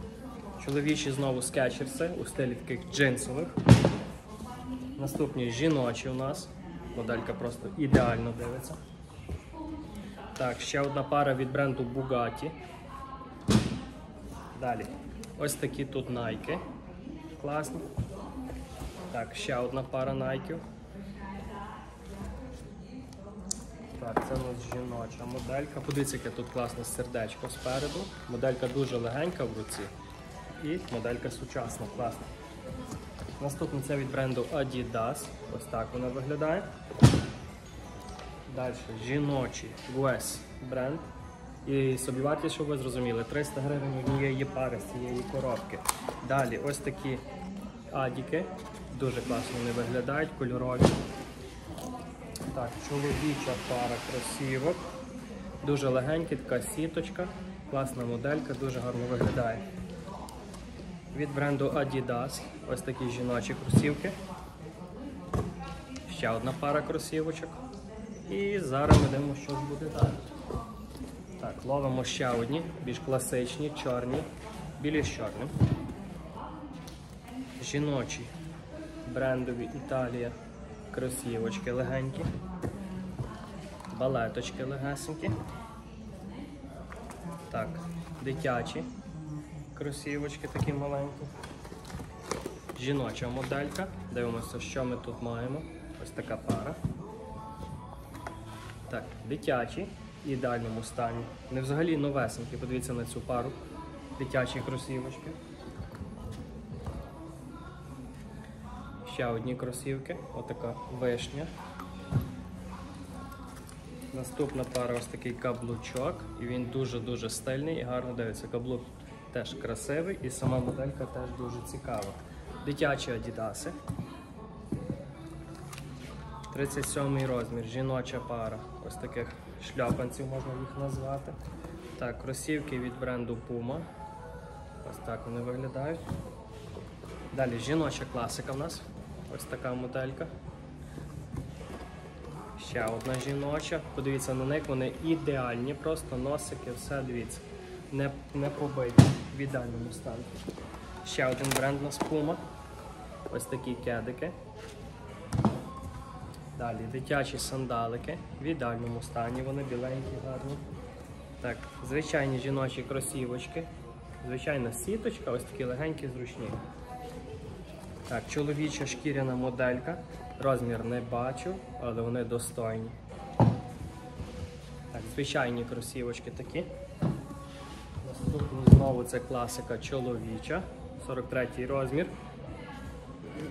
Чоловічі знову скетчерси у стилі таких джинсових. Наступні жіночі у нас. Моделька просто ідеально дивиться. Так, ще одна пара від бренду Bugatti. Далі. Ось такі тут Nike. Класні. Так, ще одна пара Nike. Так, це у нас жіноча моделька. Подивіться, яке тут класне сердечко спереду. Моделька дуже легенька в руці. І моделька сучасна, класна. Наступний це від бренду Adidas. Ось так вона виглядає. Далі жіночий Guess бренд. І собівартість, щоб ви зрозуміли, 300 гривень однієї пари з цієї коробки. Далі ось такі адіки. Дуже класно вони виглядають, кольорові. Так, чоловіча пара кросівок. Дуже легенька, така сіточка. Класна моделька, дуже гарно виглядає. Від бренду Adidas. Ось такі жіночі кросівки. Ще одна пара кросівочок. І зараз ми дивимося, що ж буде далі. Так, ловимо ще одні, більш класичні, чорні, білі з чорним. Жіночі, брендові Італія, кросівочки легенькі, балеточки легесенькі. Так, дитячі кросівочки такі маленькі. Жіноча моделька. Дивимося, що ми тут маємо. Ось така пара. Так, дитячі в ідеальному стані. Не взагалі новесенькі. Подивіться на цю пару. Дитячі кросівочки. Ще одні кросівки. Отака вишня. Наступна пара ось такий каблучок. І він дуже-дуже стильний і гарно дивиться. Каблук теж красивий і сама моделька теж дуже цікава. Дитячі адідаси. 37 розмір, жіноча пара. Ось таких шляпанців можна їх назвати. Так, кросівки від бренду Puma. Ось так вони виглядають. Далі жіноча класика в нас. Ось така моделька. Ще одна жіноча. Подивіться на них, вони ідеальні, просто носики, все дивіться. Не, не побиті в ідеальному стані. Ще один бренд у нас Puma. Ось такі кедики. Далі дитячі сандалики в ідеальному стані, вони біленькі, гарні. Так, звичайні жіночі кросівочки. Звичайна сіточка, ось такі легенькі, зручні. Так, чоловіча шкіряна моделька. Розмір не бачу, але вони достойні. Так, звичайні кросівочки такі. Наступний знову це класика чоловіча, 43 розмір.